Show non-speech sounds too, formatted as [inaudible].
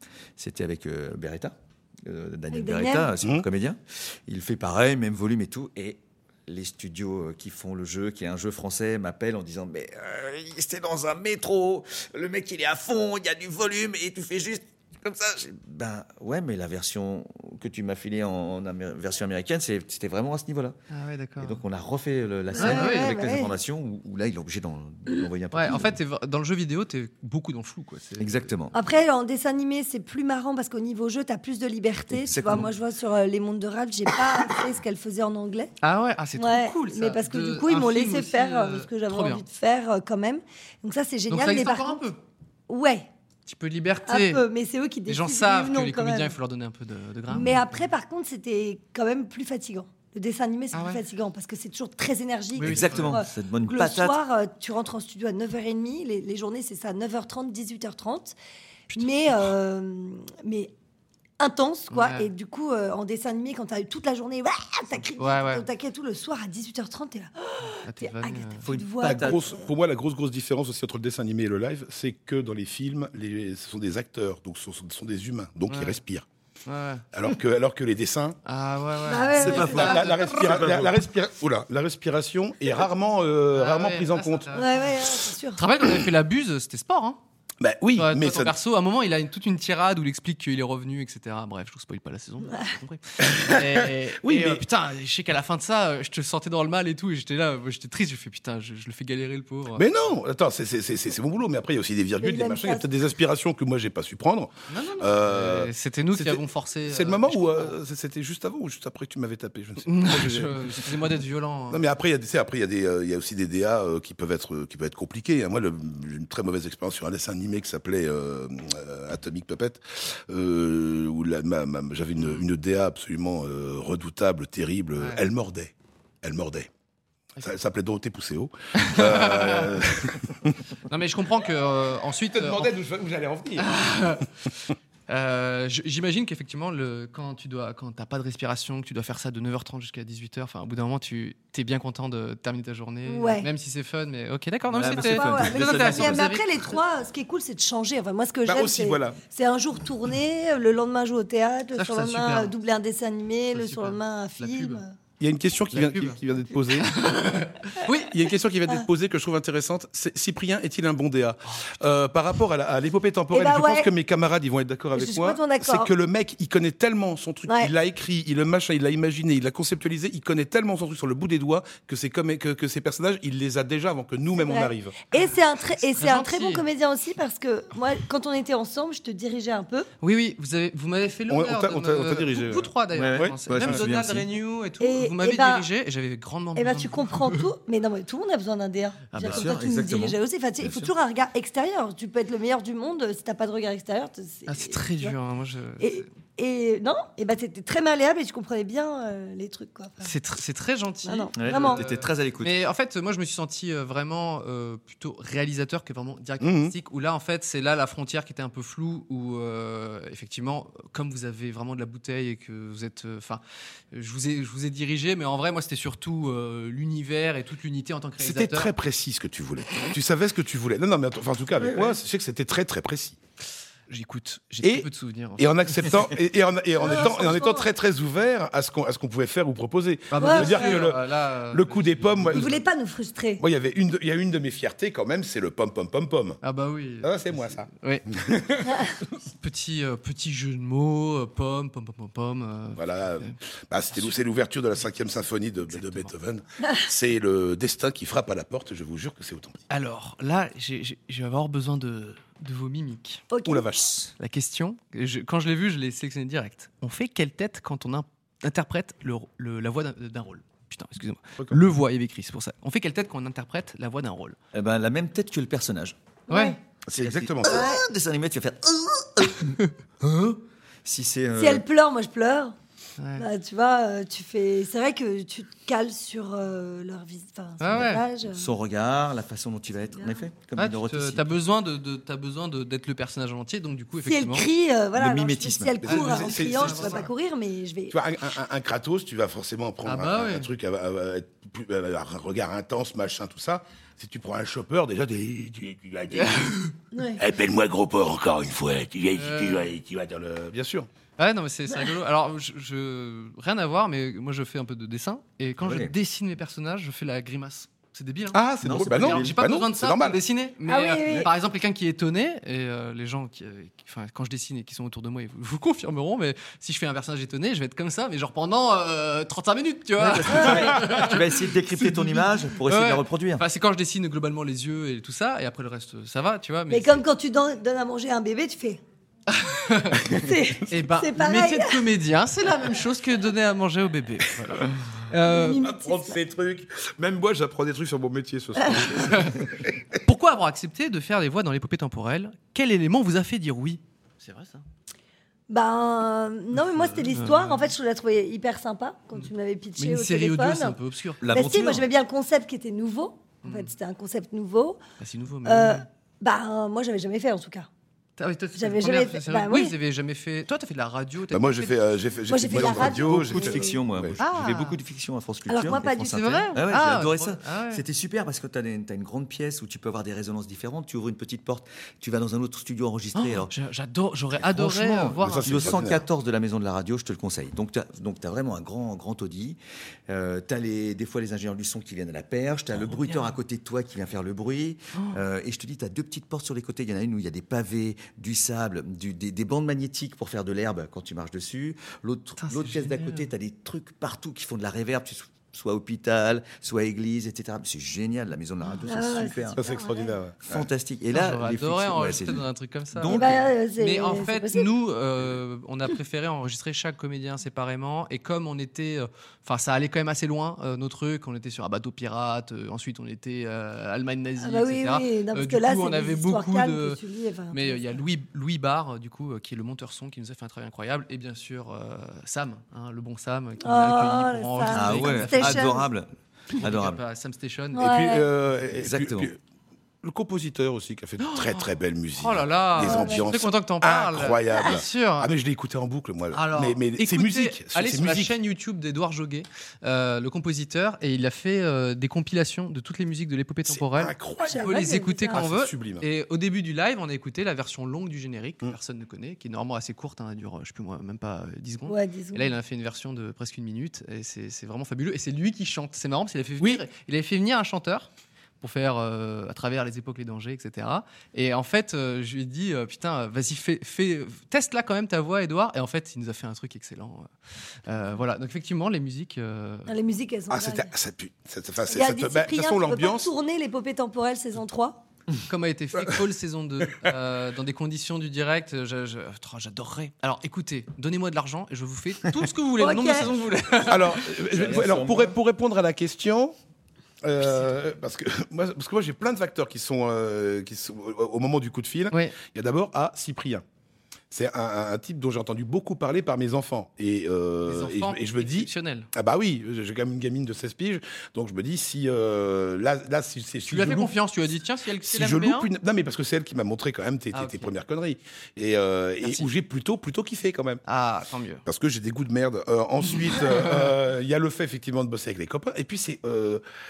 C'était avec euh, Beretta, euh, Daniel Avec Daniel. Beretta, c'est un comédien. Il fait pareil, même volume et tout. Et les studios euh, qui font le jeu, qui est un jeu français, m'appellent en disant Mais euh, c'était dans un métro, le mec il est à fond, il y a du volume et tu fais juste comme ça. J'ai- Ben ouais, mais la version que tu m'as filée en, en amé- version américaine, c'est- c'était vraiment à ce niveau-là. Ah ouais, d'accord. Et donc on a refait le- la Ouais, scène ouais, avec ouais, les ouais. informations où, où là il est obligé d'en- d'envoyer un peu. Ouais, en fait, Ah, t'es v- dans le jeu vidéo, t'es beaucoup dans le flou. Quoi. C'est- Exactement. Après, en dessin animé, c'est plus marrant parce qu'au niveau jeu, t'as plus de liberté. Tu vois, Exactement. moi, je vois sur euh, Les Mondes de Ralph, j'ai pas [coughs] fait ce qu'elle faisait en anglais. Ah ouais, ah, c'est Ouais, trop cool. Ça. Mais parce que De- du coup, ils un m'ont film laissé aussi, faire euh, euh, ce que j'avais trop bien. envie de faire euh, quand même. Donc ça, c'est génial. ça mais existe par encore un contre, ouais. petit peu de liberté. Un peu, mais c'est eux qui Les gens décident oui ou savent que non, les quand comédiens, même. il faut leur donner un peu de, de grain. Mais après, par contre, c'était quand même plus fatigant. Le dessin animé, c'est Ah plus ouais. Ah fatigant parce que c'est toujours très énergique. Oui, oui, Exactement, Euh, ça demande une le patate. soir, euh, tu rentres en studio à 9h30. Les, les journées, c'est ça, 9h30, 18h30. Mais, euh, mais intense, quoi. Ouais. Et du coup, euh, en dessin animé, quand t'as eu toute la journée, ouais, t'as crié, Ouais, ouais. t'as taquet et tout, le soir à 18h30, t'es là. oh, Ah, t'es euh, agacé. Faut une une voix la de- grosse- pour moi, la grosse grosse différence aussi entre le dessin animé et le live, c'est que dans les films, les, ce sont des acteurs, donc ce sont, ce sont des humains, donc Ouais. ils respirent. Ouais. Alors que, alors que [laughs] les dessins, Ah ouais, ouais. Bah ouais, C'est ouais, pas la, faux. la- la C'est respira- pas la- faux. la respira- oula, la respiration est rarement, euh, rarement Ah, ouais, prise en ça, c'est compte. Ouais, ouais, ouais, c'est sûr. Tu te rappelles quand on avait fait la buse, c'était sport, hein Bah oui, Toi, mais ton ça- perso, à un moment, il a une- toute une tirade où il explique qu'il est revenu, etc. Bref, je vous spoil pas la saison. vous avez compris. [laughs] Et- Oui, et, euh, mais- putain, je sais qu'à la fin de ça, euh, je te sentais dans le mal et tout, et j'étais là, euh, j'étais triste. Je fais putain, je, je le fais galérer le pauvre. Mais non, attends, c'est- c'est c'est- c'est- c'est mon boulot. Mais après, il y a aussi des Mais virgules, il des a une machins, il y a phrase. peut-être des aspirations que moi, j'ai pas su prendre. Non, non, non. Euh, C'était nous qui c'était- avons forcé. C'est le euh, moment où euh, c'était juste avant ou juste après que tu m'avais tapé, je ne sais je- [laughs] je- Excusez-moi d'être violent. hein. Non mais après il y a des- tu sais, après il y a des euh, il y a aussi des DA euh, qui peuvent être euh, qui peuvent être compliqués. hein. Moi le- j'ai une très mauvaise expérience sur un dessin animé qui s'appelait euh, euh, Atomic Puppet euh, où la- ma- ma- j'avais une, une DA absolument euh, redoutable, terrible. Elle mordait, elle mordait. Ça, elle s'appelait Dorothée [laughs] Pousséo. Euh, Non mais je comprends que euh, ensuite. Je te demandais d'où j'allais en venir. Ah, Euh, J'imagine qu'effectivement, le- quand tu dois, quand t'as pas de respiration, que tu dois faire ça de 9h30 jusqu'à 18h, enfin, au bout d'un moment, tu es bien content de terminer ta journée, Ouais. même si c'est fun. Mais ok, d'accord, non, Ouais, mais mais c'est c'était fun. Ouais, ouais, mais très intéressant, Mais, vous mais avez- après les trois, ce qui est cool, c'est de changer. Enfin, moi, ce que Bah j'aime, aussi, c'est voilà. c'est un jour tourner, le lendemain jouer au théâtre, Ça, le je trouve ça surlendemain super. euh, doubler un dessin animé, le surlendemain un film. Il y a une question qui vient, qui, qui vient d'être posée. oui, il y a une question qui vient Ah. d'être posée que je trouve intéressante. C'est Cyprien est-il un bon DA Euh, Par rapport à la- à l'épopée temporelle, Eh ben je ouais. pense que mes camarades ils vont être d'accord Je avec suis moi. complètement d'accord. C'est que le mec, il connaît tellement son truc, Ouais. il l'a écrit, il le machin, il l'a imaginé, il l'a conceptualisé, il connaît tellement son truc sur le bout des doigts que c'est comme que, que ces personnages, il les a déjà avant que nous-mêmes on Ouais. arrive. Et c'est un très, et très c'est un très gentil. bon comédien aussi parce que moi, quand on était ensemble, je te dirigeais un peu. Oui, oui, vous avez- vous m'avez fait On- on l'honneur. t'a- de on t'a- me- on t'a dirigé, Vous, ouais. vous trois d'ailleurs. Ouais, je pense. ouais, Même je me souviens Donald aussi. Renew et tout. Et- vous m'avez et ben- dirigé et j'avais grandement. Et besoin ben de tu vous. [laughs] comprends tout, mais non mais tout le monde a besoin d'un DA. Je Ah, veux dire, bien comme sûr, toi, tu nous exactement. dirigeais aussi. Enfin, tu sais, il Bien faut sûr. toujours un regard extérieur. Tu peux être le meilleur du monde euh, si t'as pas de regard extérieur. t- c'est- Ah, c'est très dur. hein, Moi, je. Et, et non, et bah t'étais très malléable et tu comprenais bien euh, les trucs quoi. Enfin, C'est tr- c'est très gentil. Ah Non, non, Ouais, vraiment. t'étais très à l'écoute. Mais en fait, moi, je me suis senti euh, vraiment euh, plutôt réalisateur que vraiment directeur Mhm. artistique. Où là, en fait, c'est là la frontière qui était un peu floue. Où euh, effectivement, comme vous avez vraiment de la bouteille et que vous êtes, euh, enfin, je vous ai, je vous ai dirigé, mais en vrai, moi, c'était surtout euh, l'univers et toute l'unité en tant que réalisateur. C'était très précis ce que tu voulais. tu savais ce que tu voulais. Non, non, mais attends, enfin, en tout cas, avec Ouais, moi, ouais. je sais que c'était très très précis. J'écoute. J'ai Et- très peu de souvenirs. Et en acceptant, et, et en, et en Ah, étant, et en étant franchement. très très ouvert à ce qu'on à ce qu'on pouvait faire ou proposer. Ah, bah, Je veux bien dire sûr. que le, Ah, là, le coup des pommes, moi, Il voulait pas nous frustrer. moi, il y avait une, de- il y a une de mes fiertés quand même, c'est le pom pom pom pom. Ah bah oui. Ah, c'est moi ça. Oui. petit, euh, petit jeu de mots, euh, pomme, pomme, pomme, pomme, pomme. euh, Voilà, euh, bah, c'était lou- c'est l'ouverture de la cinquième symphonie de, de Beethoven. C'est le destin qui frappe à la porte. Je vous jure que c'est autant. Alors là, j'ai- j'ai- je vais avoir besoin de, de vos mimiques. Ok. Ouh la vache. La question, je- quand je l'ai vue, je l'ai sélectionnée direct. On fait quelle tête quand on in- interprète le- le- la voix d'un- d'un rôle Putain, excusez-moi. Le voix, il y avait écrit, c'est pour ça. On fait quelle tête quand on interprète la voix d'un rôle Eh ben, la même tête que le personnage. Ouais. C'est exactement ça. dessin animé, tu vas faire. Hein si c'est. euh, Si elle pleure, moi je pleure. Ouais. Bah, tu vois, euh, tu fais. C'est vrai que tu te cales sur euh, leur visage. Ah ouais. euh. Son regard, la façon dont il va être, en effet. Comme Ah, une tu te- neuroticisme. t'as besoin de, de- t'as besoin de- d'être le personnage en entier, donc du coup, Si elle effectivement. crie, euh, voilà. Le alors, je- mimétisme. Si elle court C'est- en c'est- criant, c'est- je ne pourrais pas courir, mais je vais. Tu vois, un, un- un Kratos, tu vas forcément prendre Ah bah un, un ouais. truc, à- à- à être plus- à- à un regard intense, machin, tout ça. Si tu prends un chopper, déjà, t'es- tu- tu vas dire, Ouais. Appelle-moi gros porc encore une fois. Tu vas, tu Euh. vas- tu vas dans le. Bien sûr. Ah Ouais, non, mais c'est c'est rigolo. Alors, je, je- rien à voir, mais moi, je fais un peu de dessin. Et quand je Ouais. dessine mes personnages, je fais la grimace. C'est débile. hein. Ah, c'est Non, drôle. c'est Bah non, J'ai pas bah non, besoin de c'est ça normal. pour dessiner. Mais Ah oui, oui, euh, oui. par exemple, quelqu'un qui est étonné, et euh, les gens qui, euh, qui- enfin, quand je dessine et qui sont autour de moi, ils vous, vous confirmeront. Mais si je fais un personnage étonné, je vais être comme ça, mais genre pendant euh, 35 minutes, tu vois. Ouais, parce que tu, vas, Ah, tu vas essayer de décrypter ton image pour essayer de la Ouais. reproduire. Enfin, c'est quand je dessine globalement les yeux et tout ça, et après le reste, ça va, tu vois. Mais comme quand tu don- donnes à manger à un bébé, tu [laughs] fais. Eh ben, c'est le pareil. métier de comédien, c'est la même chose que donner à manger au bébé. [laughs] Voilà. Euh, Apprendre ces trucs. Même moi, j'apprends des trucs sur mon métier ce soir. Pourquoi avoir accepté de faire les voix dans l'épopée temporelle Quel élément vous a fait dire oui C'est vrai ça Ben non, mais moi c'était l'histoire. En fait, je la trouvais hyper sympa quand tu me l'avais Mais pitché une au série téléphone. audio, c'est un peu Mm. obscur. Bah si, moi j'aimais bien le concept qui était nouveau. En fait, c'était un concept nouveau. Bah, c'est nouveau, mais. Euh, bah moi j'avais jamais fait en tout cas. Ah oui, toi, c'était J'avais la première, jamais fait- c'est vrai. bah oui, oui. vous avez jamais fait. Toi, t'as fait de la radio. t'as Bah, moi, fait- j'ai fait, euh, j'ai fait, [laughs] Moi, j'ai fait de la beaucoup radio, j'ai j'ai fait- beaucoup de fiction, moi. Ouais. J'ai fait beaucoup de fiction à France Culture. Ah. Alors que moi, pas et du France tout. Inter. C'est vrai Ah ouais, Ah, J'ai adoré trop- ça. C'était super parce que tu as, une grande pièce où tu peux avoir des résonances différentes. Tu ouvres une petite porte, tu vas dans un autre studio enregistré. Ah. Oh, alors, j'a- j'adore, j'aurais adoré hein. Franchement, voir. un- le 114 de la Maison de la Radio, je te le conseille. Donc, tu as, vraiment un grand, grand audit. Euh, tu as les, des fois les ingénieurs du son qui viennent à la perche. Tu as le bruiteur à côté de toi qui vient faire le bruit. Euh, et je te dis, tu as deux petites portes sur les côtés. Il y en a une où il y a des pavés, du sable, du- des, des bandes magnétiques pour faire de l'herbe quand tu marches dessus. L'autre l'autre pièce d'à côté, tu as des trucs partout qui font de la réverb. Tu- soit hôpital, soit église, etc. C'est génial, la maison de la radio, Ah c'est ouais, super. c'est Ça, c'est extraordinaire. Fantastique. Et Ah, là, j'aurais les adoré fictions- ouais, enregistrer c'est- dans un truc comme ça. Donc, Eh ben, euh, c'est- mais en c'est fait, possible. nous, euh, on a préféré enregistrer chaque comédien séparément. Et comme on était. euh, Enfin, ça allait quand même assez loin, euh, nos trucs. On était sur un bateau pirate. euh, ensuite, on était euh, Allemagne nazie, Ah bah oui, etc. oui, non, Euh, parce du que là, coup, c'est on des avait histoires beaucoup calmes de. que tu lis, enfin, mais euh, il y a Louis, Louis Barre, euh, du coup, euh, qui est le monteur son, qui nous a fait un travail incroyable. Et bien sûr, euh, Sam, hein, le bon Sam, qui nous a Oh, accueillis pour le Sam. enregistrer. Ah ouais, Station. adorable. Big Adorable. up à Sam Station. Et puis, euh, et- et puis- Exactement. puis, le compositeur aussi qui a fait de très très belles musiques. Oh là là, Des je suis ambiances. très content que t'en parles. Incroyable. Bien sûr. Ah, mais je l'ai écouté en boucle, moi. Alors, Ah, mais mais c'est écoutez, musique. Allez c'est sur la musique. chaîne YouTube d'Edouard Joguet, euh, le compositeur, et il a fait euh, des compilations de toutes les musiques de l'épopée temporelle. incroyable. On peut les écouter quand Ah, on c'est veut. sublime. Et au début du live, on a écouté la version longue du générique, Mm. que personne ne connaît, qui est normalement assez courte, hein, elle dure, euh, je sais plus moi, même pas euh, 10 secondes. Ouais, 10 Et secondes. là, il en a fait une version de presque une minute, et c'est c'est vraiment fabuleux. Et c'est lui qui chante. C'est marrant parce qu'il avait fait venir, il avait fait venir un chanteur pour faire euh, à travers les époques, les dangers, etc. Et en fait, euh, je lui ai dit, euh, putain, euh, vas-y, fais, fais, teste là quand même ta voix, Edouard. Et en fait, il nous a fait un truc excellent. Euh, voilà, donc effectivement, les musiques. euh, Non, les musiques, elles sont. Ah, c'était. dingues. ça pue. Ça te- enfin, c'est- Il y a ça te- des bah, De toute façon, l'ambiance. tourner l'épopée temporelle saison 3. comme a été fait Call saison 2 euh, dans des conditions du direct. euh, je- je- oh, J'adorerais. Alors écoutez, donnez-moi de l'argent et je vous fais tout ce que vous voulez, le nombre de Ok. saisons que vous voulez. [laughs] Alors, euh, je- alors pour, ré- pour répondre à la question. euh, parce que [laughs] moi, parce que moi j'ai plein de facteurs qui sont, euh, qui sont au- au moment du coup de fil. Il y a d'abord à Cyprien. C'est un- un, un type dont j'ai entendu beaucoup parler par mes enfants. Et, euh, Les enfants et je- et je me dis. Ah bah oui, j'ai quand même une gamine de 16 piges. Donc je me dis, si. euh, là, là, si, si, Tu lui as fait confiance, tu lui as dit tiens, si elle si si elle je aime bien, loupe une... Non, mais parce que c'est elle qui m'a montré quand même tes, Ah, tes- tes premières conneries. Et, euh, et où j'ai plutôt, plutôt kiffé quand même. Ah, tant mieux. Parce que j'ai des goûts de merde. Euh, [laughs] ensuite, euh, euh, il y a le fait effectivement de bosser avec les copains. Et puis c'est. euh,